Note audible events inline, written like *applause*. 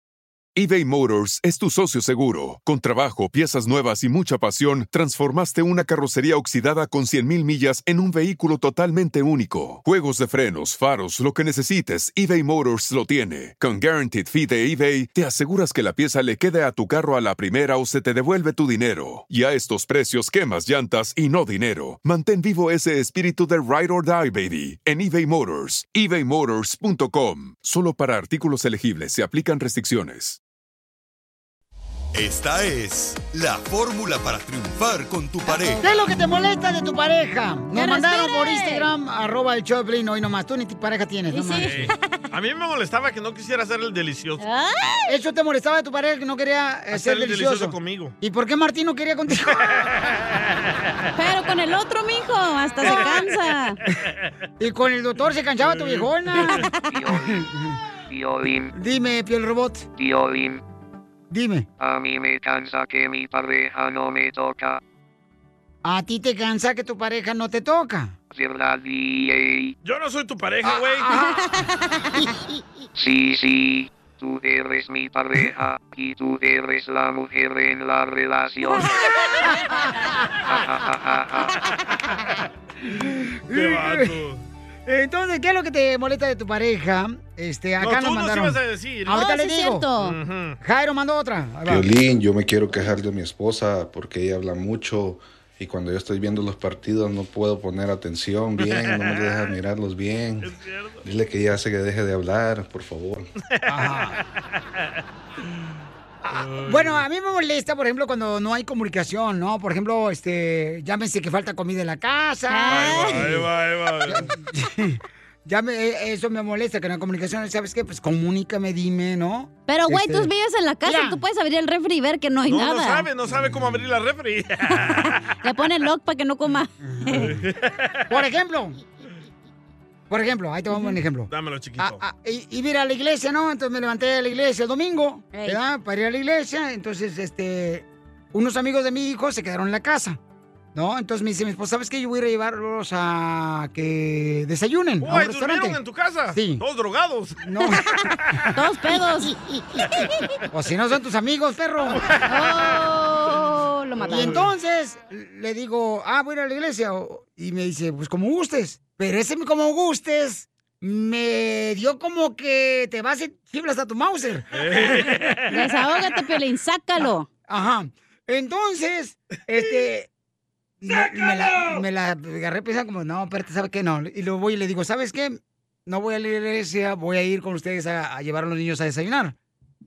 eBay Motors es tu socio seguro. Con trabajo, piezas nuevas y mucha pasión, transformaste una carrocería oxidada con 100.000 millas en un vehículo totalmente único. Juegos de frenos, faros, lo que necesites, eBay Motors lo tiene. Con Guaranteed Fee de eBay, te aseguras que la pieza le quede a tu carro a la primera o se te devuelve tu dinero. Y a estos precios, quemas llantas y no dinero. Mantén vivo ese espíritu de Ride or Die, baby, en eBay Motors. ebaymotors.com. Solo para artículos elegibles se aplican restricciones. Esta es la fórmula para triunfar con tu ¿Qué es pareja. lo que te molesta de tu pareja? Nos ¡Que mandaron respire! por Instagram, arroba el Choplin, hoy nomás. Tú ni tu pareja tienes, nomás. Sí. A mí me molestaba que no quisiera hacer el delicioso. Eso te molestaba de tu pareja Eh, que no quería eh, ser Hacer el delicioso. delicioso *laughs* conmigo. ¿Y por qué Martín no quería contigo? *laughs* Pero con el otro, mijo, hasta se cansa. y con el doctor se cansaba tu *laughs* viejona. Violín, Dime, piel robot. violín. Dime. A mí me cansa que mi pareja no me toca. ¿A ti te cansa que tu pareja no te toca? ¿Verdad, DJ? Yo no soy tu Ah, pareja, güey. *laughs* Sí, sí. Tú eres mi pareja y tú eres la mujer en la *laughs* relación. Qué vato. Entonces, ¿qué es lo que te molesta de tu pareja? Este, acá tú nos nos mandaron. ibas a decir. Ahorita Oh, le sí es digo. cierto. Jairo mandó otra. Ahí va. Violín, yo me quiero quejar de mi esposa porque ella habla mucho y cuando yo estoy viendo los partidos no puedo poner atención bien, no me *laughs* deja mirarlos bien. Dile que ya se que deje de hablar, *laughs* por favor. Bueno, a mí me molesta, por ejemplo, cuando no hay comunicación, ¿no? Por ejemplo, este, llámese que falta comida en la casa. Ahí va, ahí va, ahí *laughs* va. Ya me- eh, eso me molesta, que no hay comunicación. ¿Sabes qué? Pues comunícame, dime, ¿no? Pero, güey, Este, tú vives en la casa, tú puedes abrir el refri y ver que no hay No, nada. no sabe, no sabe cómo abrir la *laughs* refri. Le pone lock para que no coma. Por ejemplo. Por ejemplo, ahí te vamos un ejemplo. Dámelo, chiquito. Ah, ah, y, y mira a la iglesia, ¿no? Entonces me levanté a la iglesia el domingo, Ey. ¿verdad? Para ir a la iglesia. Entonces, este, unos amigos de mi hijo se quedaron en la casa, ¿no? Entonces me dice mi esposa, ¿sabes qué? Yo voy a ir a llevarlos a que desayunen. a un Uy, restaurante". ¿durmieron en tu casa? Sí. Todos drogados. *laughs* No. Todos pedos. o Pues si no son tus amigos, perro. Oh, lo mataron. Y entonces le digo, ah, voy a ir a la iglesia. o- Y me dice, pues como gustes. Pero ese me como gustes me dio como que te vas y fibras a tu Mauser. Desahógate, Piolín, sácalo. Ajá. Entonces, este. Me, me la, me la agarré pensando como, no, espérate, ¿sabes qué? No. Y luego voy y le digo, ¿sabes qué? No voy a la iglesia, voy a ir con ustedes a, a llevar a los niños a desayunar.